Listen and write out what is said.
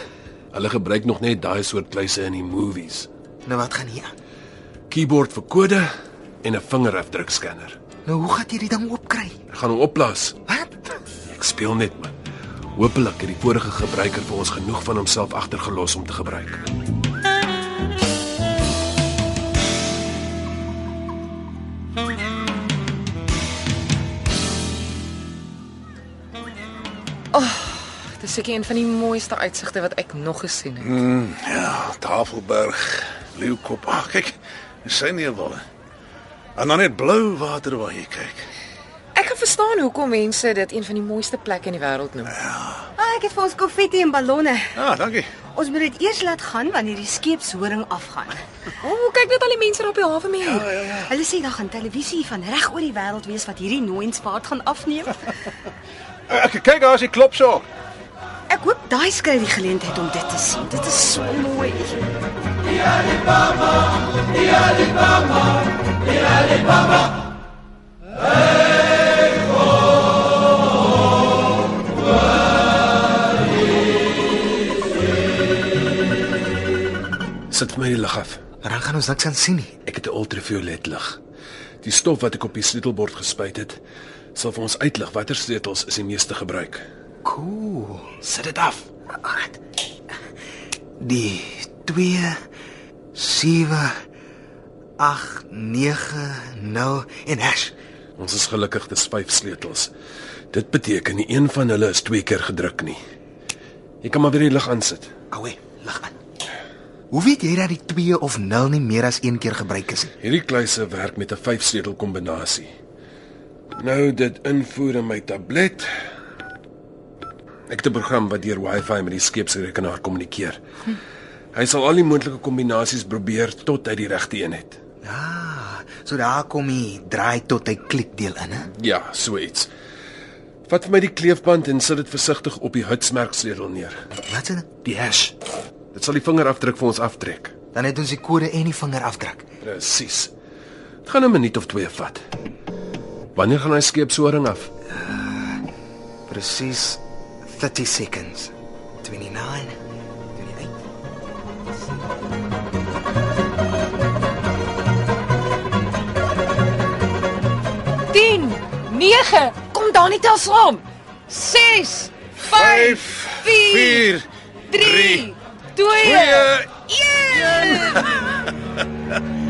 Hulle gebruik nog net daai soort kluise in die movies. Nou wat gaan hier aan? Keyboard vir kode en 'n vingerafdrukskanner. Nou hoe gaan jy die ding oopkry? Ek gaan hom opblaas. Wat? Ek speel net man. Hoopelik het die vorige gebruiker vir ons genoeg van homself agtergelos om te gebruik. Dis seker een van die mooiste uitsigte wat ek nog gesien het. Mm. Ja, Tafelberg, Leeukop. Ag, kyk. Dis sy neerwalle. En dan net blou water waar jy kyk. Ek kan verstaan hoekom mense dit een van die mooiste plekke in die wêreld noem. Ah, ek het vir ons konfetti en ballonne. Ja, ah, dankie. Ons moet dit eers laat gaan wanneer die skeepshoring afgaan. O, kyk net al die mense daar op die hawe meer. Ja, ja. Hulle sê daar gaan televisie van reg oor die wêreld wees wat hierdie nooiensvaart gaan afneem. Ek kyk daar is die klop so. Ek hoop daai skry die geleentheid om dit te sien. Dit is so mooi. Sit vir my die lig af. Maar dan gaan ons niks aan sien nie. Ek het 'n ultraviolet lig. Die stof wat ek op die sleutelbord gespuit het, sal vir ons uitlig watter sleutels is die meeste gebruik. Cool. Sit dit af. Alright. Die 2 7 8 9 0 en hash. Ons is gelukkig dis vyf sleutels. Dit beteken nie een van hulle is twee keer gedruk nie. Jy kan maar weer die lig aansit. Oue, lig aan. Hoe weet jy dat die 2 of 0 nie meer as een keer gebruik is nie? Hierdie kluise werk met 'n vyf sleutel kombinasie. Nou dit invoer in my tablet. Ek het 'n program wat deur Wi-Fi met die skeepsrekenaar kommunikeer. Hy sal al die moontlike kombinasies probeer tot hy die regte een het. Ah, so daar kom hy draai tot hy klik deel in, hè? Ja, so iets. Vat vir my die kleefband en sit dit versigtig op die hitsmerksleutel neer. Wat se ding? Die hash. Dit sal die vingerafdruk vir ons aftrek. Dan het ons die kode en die vingerafdruk. Presies. Dit gaan 'n minuut of twee vat. Wanneer gaan hy skeepshoring af? Presies 30 seconds. 29 28 10 9 Kom dan nie tel saam. 6 5 4 4 3 2 2